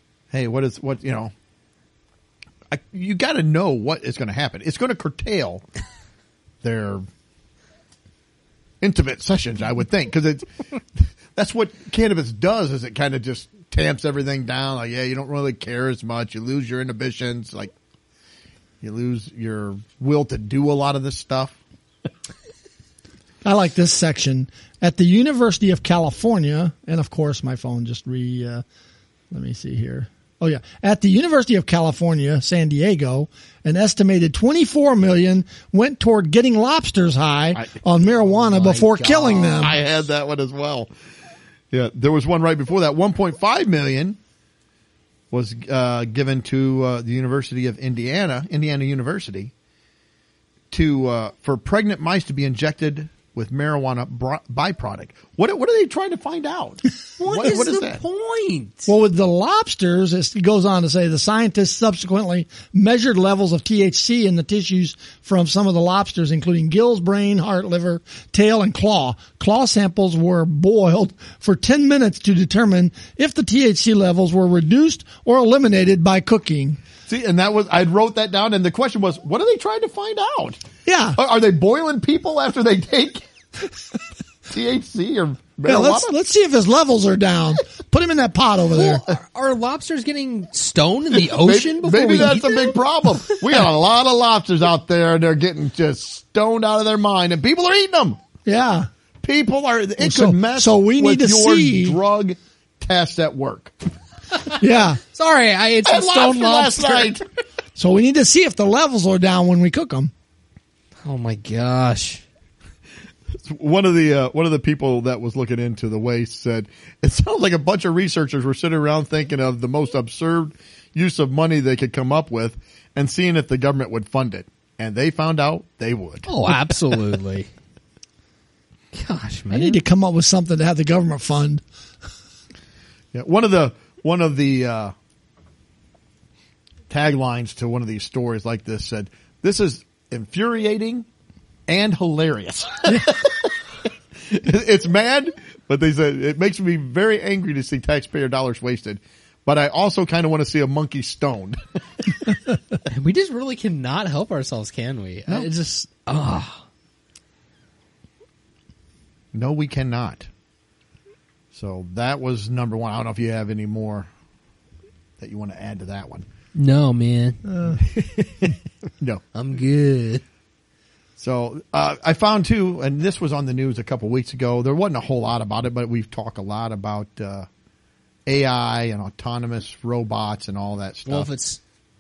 hey, what is, what, you know, I, you got to know what is going to happen. It's going to curtail their intimate sessions, I would think, because it's that's what cannabis does. Is it kind of just tamps everything down? Like, yeah, you don't really care as much. You lose your inhibitions. Like, you lose your will to do a lot of this stuff. I like this section at the University of California, and of course, my phone just re. Uh, let me see here. Oh yeah, at the University of California, San Diego, an estimated 24 million went toward getting lobsters high I- Oh on marijuana before killing them. I had that one as well. Yeah, there was one right before that. 1.5 million was uh, given to uh, the University of Indiana, Indiana University, to uh, for pregnant mice to be injected with marijuana bro- byproduct. What what are they trying to find out? what is the point? Well, with the lobsters, it's- it goes on to say the scientists subsequently measured levels of THC in the tissues from some of the lobsters, including gills, brain, heart, liver, tail, and claw. Claw samples were boiled for 10 minutes to determine if the THC levels were reduced or eliminated by cooking. See, and that was I wrote that down, and the question was, what are they trying to find out? Yeah. Are, are they boiling people after they take THC or marijuana? Yeah, let's, let's see if his levels are down. Put him in that pot over there. Well, are, are lobsters getting stoned in the ocean maybe, before maybe we that's eat a them? big problem. We got a lot of lobsters out there, and they're getting just stoned out of their mind, and people are eating them. Yeah. People are. It could so- mess. so we with need to your see- drug test at work. Yeah. Sorry, I ate I some had stoned lobster last lobster. night. So we need to see if the levels are down when we cook them. Oh my gosh. one of the uh, one of the people that was looking into the waste said it sounds like a bunch of researchers were sitting around thinking of the most absurd use of money they could come up with and seeing if the government would fund it and they found out they would Oh, absolutely. gosh, man. I need to come up with something to have the government fund. yeah, one of the one of the uh, taglines to one of these stories like this said this is infuriating and hilarious it's mad, but they said it makes me very angry to see taxpayer dollars wasted. But I also kind of want to see a monkey stoned. we just really cannot help ourselves, can we? I- It's just ah. no, we cannot. So that was number one. I don't know if you have any more that you want to add to that one. No, man. No. I'm good. So uh, I found too, and this was on the news a couple weeks ago. There wasn't a whole lot about it, but we've talked a lot about uh, AI and autonomous robots and all that stuff. Well, if it's